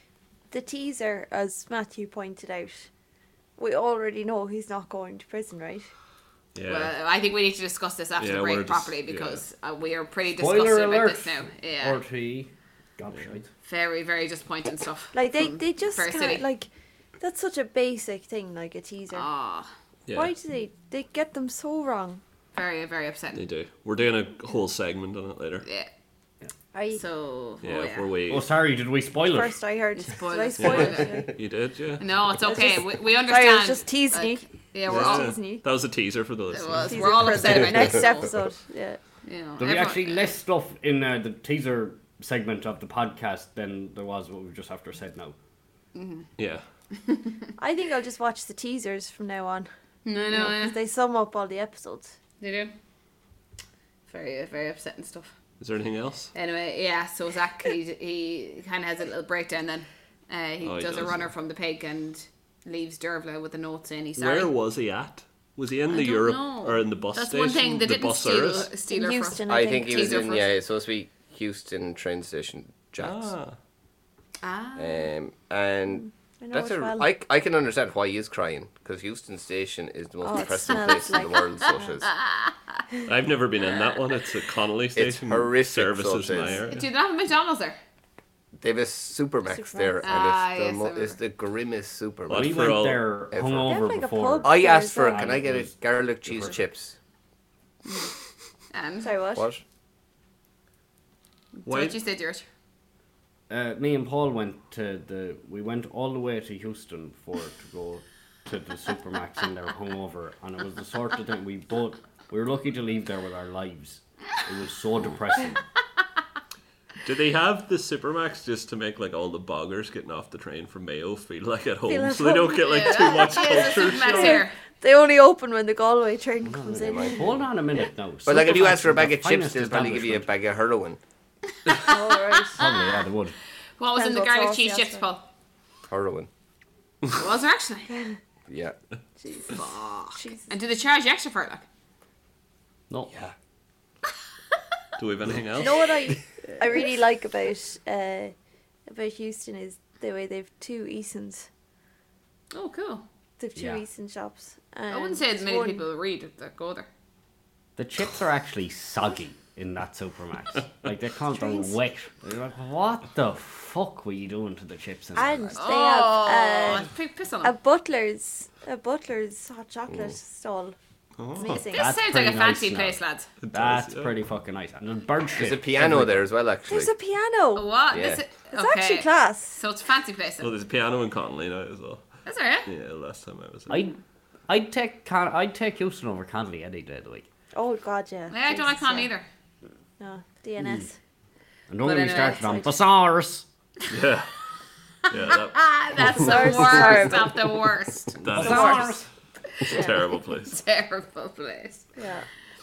the teaser, as Matthew pointed out, we already know he's not going to prison, right? Yeah. Well, I think we need to discuss this after Yeah, the we're break just- properly yeah. because uh, we are pretty Spoiler disgusted about alert. this now. Yeah. RT. God, shite. Very, very disappointing stuff. Like they, from they just Fair can't City. like. That's such a basic thing, like a teaser. Ah, yeah. Why do they they get them so wrong? very, very upsetting. They do. We're doing a whole segment on it later. Yeah. I So. Yeah, oh, if we're Oh, waiting. sorry, did we spoil it? first I heard. You Did spoiled I it. spoil Yeah. it? Did I? You did, yeah. No, it's okay. just- we, we understand. Sorry, I was just teasing Like, you. yeah, we're Yeah. all. Teasing you. That was a teaser for the It listeners. was. Teaser We're all for upset the about Next this. so, episode. Yeah. You know, There'll be everyone- actually less stuff in uh, the teaser segment of the podcast than there was what we just after said now. Yeah. I think I'll just watch the teasers from now on. No, you know, no, 'cause yeah. They sum up all the episodes. They do. Very, very upsetting stuff. Is there anything else? Anyway, yeah, so Zach, he, he kind of has a little breakdown then. Uh, he Oh, he does, a does. runner from the pig and leaves Dervla with a note saying he's sorry. Where was he at? Was he in the I don't Europe know. or in the bus That's station? one thing the they didn't bus steal, service? steal her In from. Houston, I think he was Teaser in first. yeah, it's supposed to be Houston train station jacks. Ah, Ah, Um, and I know that's it a well. I, I can understand why he's crying because Houston station is the most Oh, it depressing smells place in the like- world. So it is. I've never been in that one. It's a Connolly station. horrific, Services so it in my is. area. do they not have a McDonald's there? They have a Supermax Supermax. there, and Ah, it's, the yes, I mo- it's remember. the grimmest Well, Supermax. We For went all- there ever. They have, hungover like, a before. pub. I asked for, Yeah, can I get a it's- garlic cheese chips? And Sorry, what? What? what Why, did Um, you say, George? Uh, me and Paul went to the. We went all the way to Houston for to go to the supermax and they were hungover, and it was the sort of thing we both. We were lucky to leave there with our lives. It was so depressing. do they have the Supermax just to make like all the boggers getting off the train from Mayo feel like at home at so they don't home. get like Yeah, too much Yes, culture Supermax shock? here. They only open when the Galway train Mm, comes in. Hold on a minute now. But like, if you ask for a Supermax bag is of the chips, finest they'll probably give you a establishment. bag of heroin. All right. Probably, yeah, they would. What was Depends in the what garlic sauce you cheese ask chips, for. Paul? Heroin. was there actually? Yeah. Jesus. Jesus. And do they charge you extra for it? Like? No. Yeah. Do we have anything else? You know what I I really like about uh, about Houston is the way they've two Easons. Oh, cool. They've two Yeah. Eason shops. I wouldn't and say as many Um, one- people read it that go there. The chips are actually soggy in that supermax. like they call them Strange. wet. They're like, what the fuck were you doing to the chips? In there? And they uh, oh, have pi- piss on uh, a them. butler's a butler's hot chocolate stall. Oh, Amazing. This That's sounds like a pretty nice fancy now. place, lads. That's yeah. pretty fucking nice. And there's bird shit. There's a piano there as well, actually. There's a piano. What? Yeah. This is, It's Oh, okay. actually class. So it's a fancy place. oh, Then. there's a piano in Connolly now as well. That's all right. Yeah, last time I was in. I'd, I'd take Con- I'd take Houston over Connolly any day of the week. Oh god, yeah. Yeah, I don't like Jesus, Con yeah. either. No, DNS. And don't get But me anyway, started on it's bazaars. Yeah. Yeah, that, Ah, that's the Sorry, worst sorry. of the worst. that Bazaars. is a terrible place. Terrible place. Mm. Yeah.